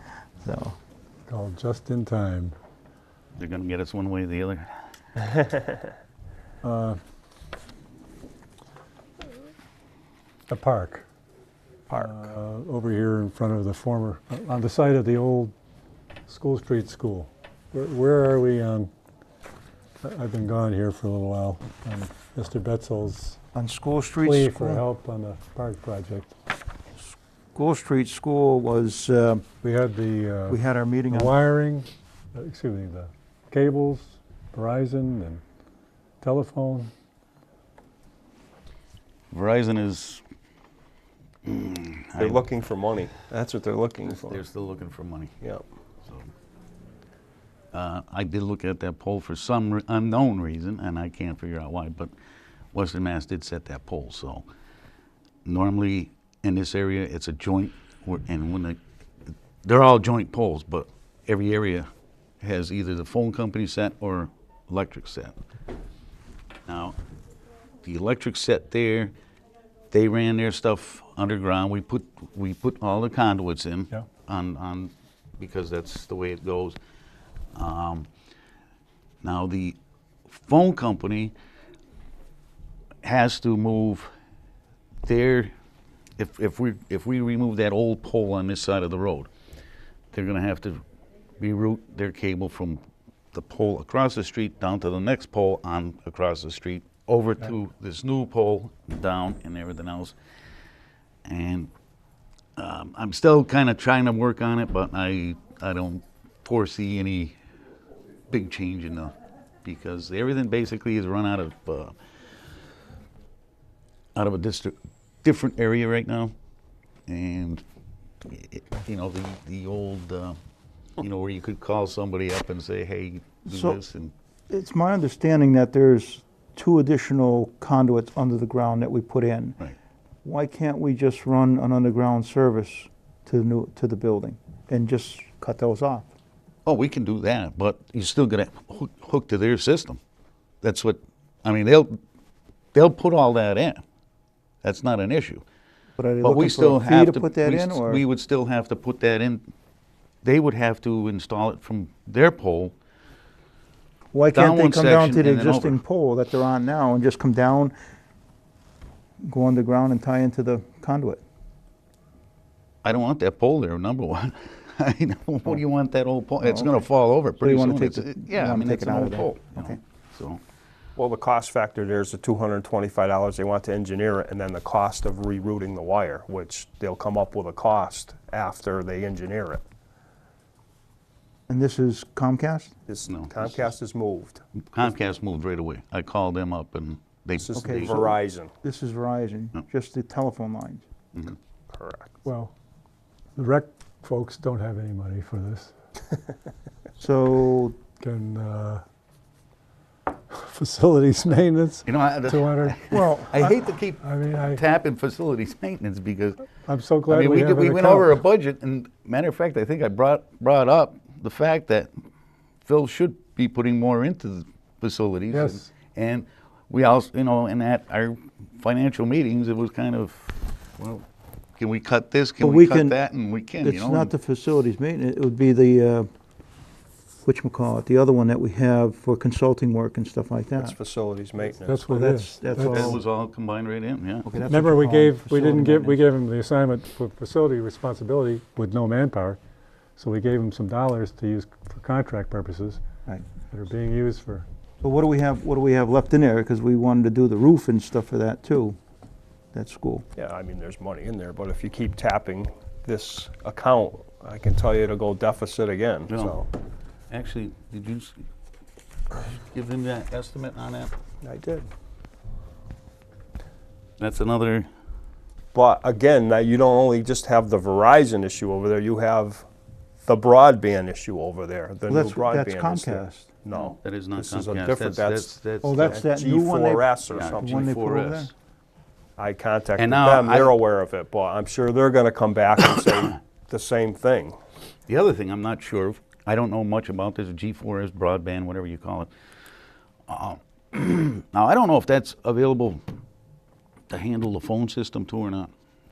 So, All just in time. They're going to get us one way or the other. The park, park, uh, over here in front of the former, uh, on the site of the old School Street School. Where- Where are we on, I- I've been gone here for a little while, on Mr. Betzel's on School plea Street, for School help on the park project. School Street School was, uh, We had the we uh, had our meeting the on wiring, uh, excuse me, the cables, Verizon and telephone. Verizon is. They're I- looking for money. That's what they're looking for. They're still looking for money. Yep. So, uh, I did look at that poll for some re- unknown reason, and I can't figure out why, but Western Mass did set that poll, so normally in this area, it's a joint, wor- and when they, they're all joint polls, but every area has either the phone company set or electric set. Now, the electric set there, they ran their stuff underground. We put, we put all the conduits in Yeah. on, on, because that's the way it goes. Um, Now, the phone company has to move their, if, if we, if we remove that old pole on this side of the road, they're gonna have to reroute their cable from the pole across the street down to the next pole on, across the street, over to this new pole down and everything else. And um, I'm still kind of trying to work on it, but I, I don't foresee any big change in the, because everything basically is run out of, uh, out of a district, different area right now. And, it, you know, the, the old, uh, you know, where you could call somebody up and say, hey, do So- this and. It's my understanding that there's two additional conduits under the ground that we put in. Right. Why can't we just run an underground service to the new, to the building and just cut those off? Oh, we can do that, but you're still gonna hook, hook to their system. That's what, I mean, they'll, they'll put all that in. That's not an issue. But are they But we looking still for a fee have to to. put that we in s- or? We would still have to put that in. They would have to install it from their pole. Why down can't they one come down section to the and then over. existing pole that they're on now and just come down, go underground and tie into the conduit? I don't want that pole there, number one. I know, What do you want that old pole? It's Oh, gonna okay. fall over pretty you wanna soon. take It's- the- you Yeah, I wanna mean, take it's it an out of old there. pole. you know, Okay. So, Well, the cost factor there's the $225 they want to engineer it, and then the cost of rerouting the wire, which they'll come up with a cost after they engineer it. And this is Comcast? This No, this Comcast has moved. Comcast moved right away. I called them up and they. This is Okay, they- so- Verizon, This is Verizon, No. just the telephone lines. correct. Well, the rec folks don't have any money for this. So Can, uh, facilities maintenance, You know, I, uh, 200. Well, I hate to keep I mean, I, tapping facilities maintenance because, I'm so I glad mean, we we, have did- we an went over a account. budget, and matter of fact, I think I brought, brought up the fact that Phil should be putting more into the facilities. and- Yes. And we also, you know, and at our financial meetings, it was kind of, well, can we cut this, can But we we cut can- that, and we can, you it's know? not and- the facilities maintenance, it would be the, uh, whatchamacallit, the other one that we have for consulting work and stuff like That's that. facilities maintenance. That's what Well, it that's- is. that's That all- was all combined right in, yeah. Okay, that's what Remember, you're we calling gave, we facility didn't give, we maintenance. gave them the assignment for facility responsibility with no manpower. So we gave them some dollars to use for contract purposes Right. that are being used for, So what do we have, what do we have left in there? Because we wanted to do the roof and stuff for that too, that school. Yeah, I mean, there's money in there, but if you keep tapping this account, I can tell you it'll go deficit again, No. so. Actually, did you s- give them that estimate on that? I did. That's another, But again, now you don't only just have the Verizon issue over there, you have the broadband issue over there, the Well, new that's- that's broadband issue. Comcast. No. that is not This is a Comcast, that's, different, that's, that's that's. Oh, the- that's that new one they- G4S or yeah, something. one they put over there? G4S. I contacted And now them, they're I- aware of it, but I'm sure they're gonna come back and say the same thing. The other thing I'm not sure of, I don't know much about this G4S broadband, whatever you call it. Um, Uh, now, I don't know if that's available to handle the phone system too or not.